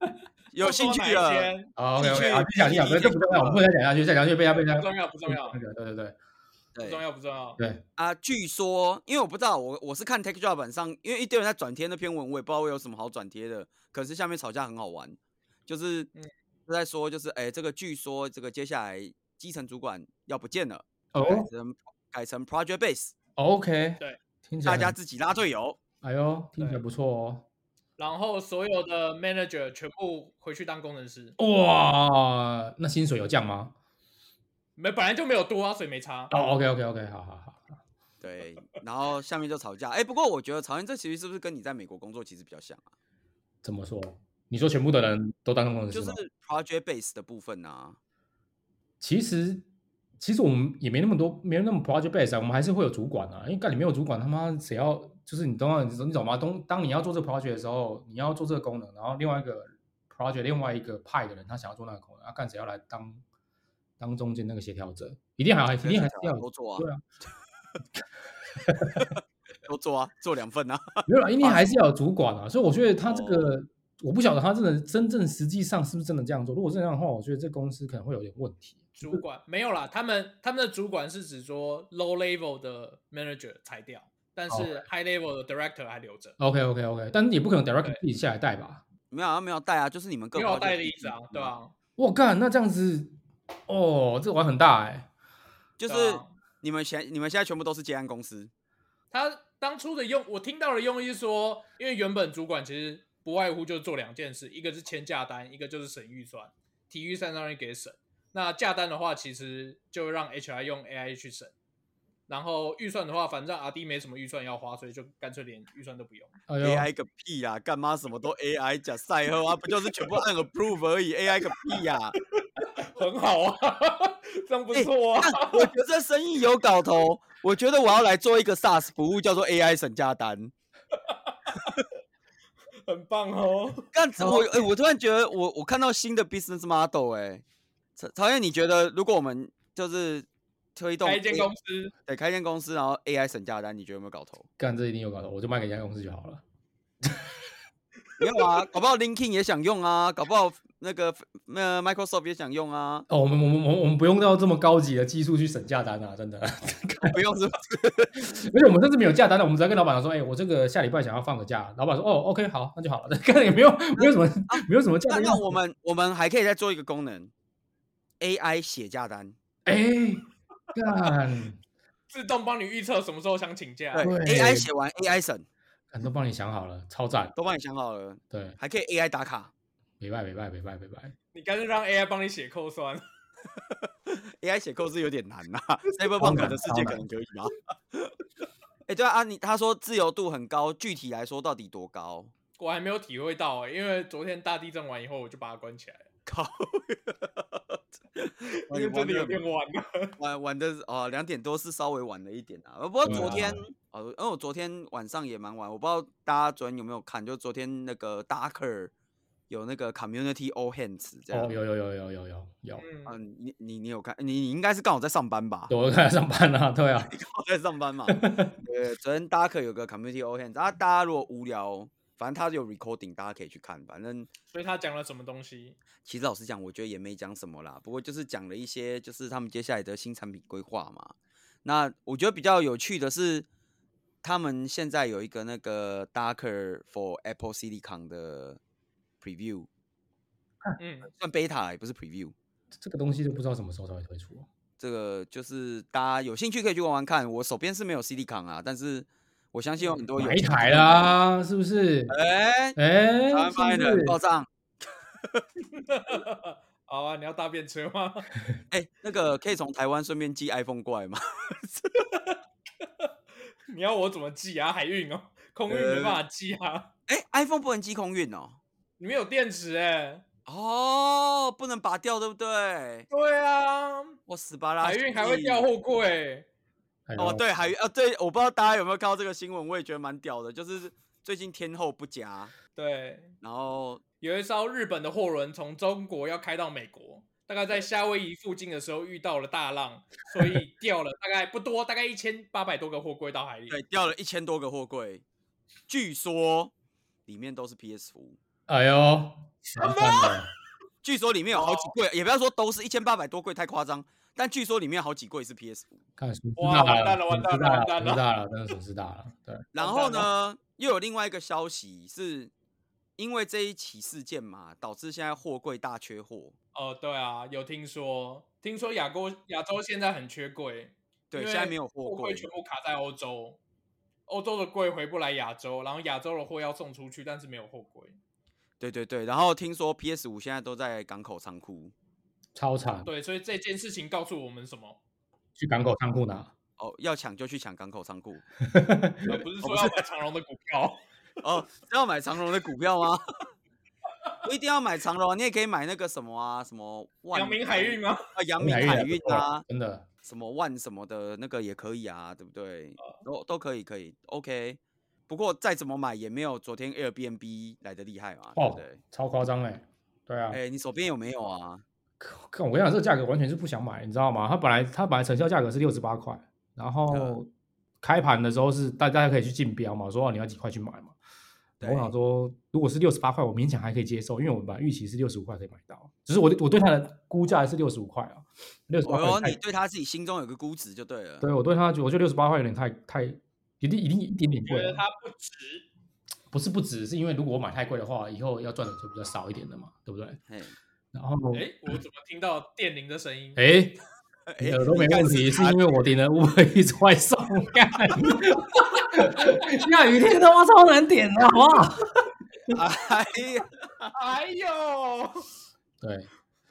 有不 说兴趣哪一的？间好，OK 继续 OK，啊，继续讲继续讲，继续这这不重要，我们不能再讲下去，再讲下去被他被他不重要，不重要那，个，对对对不重对要，不重要。对，啊，据说因为我不知道，我我是看 Tech Job 版上，因为一堆人在转贴那篇文，我也不知道我有什么好转贴的。可是下面吵架很好玩，就是嗯是在说，就是哎、这个据说这个接下来基层主管要不见了，改哦成改成 Project Base， ，OK，对，听起来大很家自己拉队友。哎呦，听起对来不错哦。然后所有的 manager 全部回去当工程师，哇，那薪水有降吗？没本来就没有多啊，所以没差。哦，OK OK OK，好好好，对，然后下面就吵架。哎、不过我觉得曹燕这其实是不是跟你在美国工作其实比较像啊？怎么说？你说全部的人都当工程师就是吗？ project base 的部分啊。其实其实我们也没那么多，没有那么 project base 啊，我们还是会有主管啊。因为干你没有主管，他妈谁要？就是你懂吗？你懂你懂吗？当当你要做这个 project 的时候，你要做这个功能，然后另外一个 project 另外一个派的人，他想要做那个功能，啊，干谁要来当当中间那个协调者？一定还一定还是要有都做啊，对啊， 都做啊，做两份啊。没有啦，因为还是要有主管啊，所以我觉得他这个，我不晓得他真的真正实际上是不是真的这样做。如果这样的话，我觉得这公司可能会有点问题。主管没有啦，他们他们的主管是指说 low level 的 manager 裁掉，但哦是 high level 的 director 还留着。 OK OK OK，但也不可能 direct 对自己下来带吧？没有啊，没有带啊，就是你们各没有 project 带的自意己思啊自，己对嘛吧、啊？我干，那这样子哦，这玩很大哎、就是对啊你们现你们现在全部都是接案公司，他当初的用，我听到的用意是说，因为原本主管其实不外乎就是做两件事，一个是签价单，一个就是审预算。体育三当然给审，那价单的话，其实就让 HR 用 AI 去审。然后预算的话，反正阿 D 没什么预算要花，所以就干脆连预算都不用。哎呦， AI 个屁呀、干嘛什么都 AI 假赛后啊，不就是全部按 approve 而已？AI 个屁呀、 很好啊， 这样不哎错啊。干我觉得这生意有搞头，我觉得我要来做一个 SaaS 服务，叫做 AI 省价单。很棒哦。干，我哎、我突然觉得我我看到新的 business model 哎、曹曹燕，你觉得如果我们就是推动开一间 A- 公司，对开一间公司，然后 AI 省价单，你觉得有没有搞头？干这一定有搞头，我就卖给一家公司就好了。 没有啊，搞不好 LinkedIn 也想用啊，搞不好那个那 Microsoft 也想用 啊，哦，我们我们我们我们不用到这么高级的技术去审价单啊，真的。 不用是吧？而且我们甚至没有价单的，我们只要跟老板说，哎、我这个下礼拜想要放个假，老板说，哦，OK，好，那就好了， 干也没有没有什么、没有什么价那单要那。我们我们还可以再做一个功能，AI 写价单。哎、干，自动帮你预测什么时候想请假。对对，AI 写完 AI 审，干都帮你想好了，超赞。都帮你想好了，对，还可以 AI 打卡没拜没拜没拜没拜。你干脆让 AI 帮你写扣算。 ，AI 写扣是有点难呐、啊。Cyberpunk 难的世超界可难能可以吧？ 哎、对啊，啊你他说自由度很高，具体来说到底多高？我还没有体会到、欸，因为昨天大地震完以后，我就把它关起来了，靠！ 因为真的有点点晚了。晚晚的哦，两点多是稍微晚了一点啊。呃不过对昨啊天、哦，因为我昨天晚上也蛮晚，我不知道大家昨天有没有看，就昨天那个 Darker 有那个 Community All Hands 这样。哦，有有有有有有有，嗯、嗯，你你你有看？你你应该是刚好在上班吧？有我看上班啦、对啊，我在上 班嘛。对，昨天大家可以有个 community o hands，啊，大家如果无聊，反正他有 recording，大家可以去看。反正所以他讲了什么东西？其实老实讲，我觉得也没讲什么啦，不过就是讲了一些就是他们接下来的新产品规划嘛。那我觉得比较有趣的是，他们现在有一个那个 Darker for Apple Silicon 的 preview，嗯， 算 beta 啦也不是 preview。这个东西就不知道什么时候才会推出、哦。这个就是大家有兴趣可以去玩玩看。我手边是没有 Silicon 啊，但是我相信有很多有买一兴趣台的啦，是不是？哎、哎、台湾发言是不人是报账。好啊，你要搭便车吗？ 哎、那个可以从台湾顺便寄 iPhone 过来吗？你要我怎么寄啊？海运哦，空运没办法寄啊，哎、i p h o n e 不能寄空运哦。你没有电池哎、哦，不能拔掉，对不对？对啊，我死巴拉。海运还会掉货。 货柜。哎呦哦，对，海运啊，对，我不知道大家有没有看到这个新闻，我也觉得蛮屌的，就是最近天后不佳，对，然后有一艘日本的货轮从中国要开到美国，大概在夏威夷附近的时候遇到了大浪，所以掉了大概不多，大概一千八百多个货柜到海里。对掉了一千多个货柜，据说里面都是 PS 服务。哎呦，麻烦了。据说里面有好哦几柜，也不要说都是一千八百多柜太夸张，但据说里面好几柜是 PS 服务。看损失哇大完蛋了完损蛋失了完大蛋损失大了，真的损失大了。对，然完后蛋呢，又有另外一个消息是，因为这一起事件嘛，导致现在货柜大缺货。哦，对啊，有听说，听说亚洲亚洲现在很缺柜，对，因现在为没有货货柜柜，全部卡在欧洲，欧洲的柜回不来亚洲，然后亚洲的货要送出去，但是没有货柜。对对对。然后听说 PS 五现在都在港口仓库。超惨，对，所以这件事情告诉我们什么？去港口仓库拿。哦，要抢就去抢港口仓库。而不是说要买长荣的股票，哦，是要买长荣的股票吗？不一定要买长荣啊，你也可以买那个什么啊，什么万阳明海运吗？啊，阳明海运啊，，真的什么万什么的那个也可以啊，对不对？哦都都可以，可以，OK。不过再怎么买也没有昨天 Airbnb 来的厉害嘛，对不哦对？，超夸张哎。对啊哎、，你手边有没有啊？可可我跟你讲，这个价格完全是不想买，你知道吗？它本来它本来成交价格是六十八块，然后嗯开盘的时候是大大家可以去竞标嘛，说哦你要几块去买嘛。我对想说，如果是六十八块，我勉强还可以接受，因为我本来预期是六十五块可以买到，只是我对我对它的估价是六十五块啊，六十八哦块哟，太你对他自己心中有个估值就对了。对我对他，我觉得六十八块有点太太，一定一定一点点觉贵啊得了。它不值。不是不止，是因为如果我买太贵的话，以后要赚的就比较少一点的嘛，对不对？嘿，然后哎，我怎么听到电铃的声音？哎，哎你的都没应该 问题，是他因为我点了 Uber 一直外送。 干下雨天他妈超难点的，好不好？ 哎呀，哎呦，对，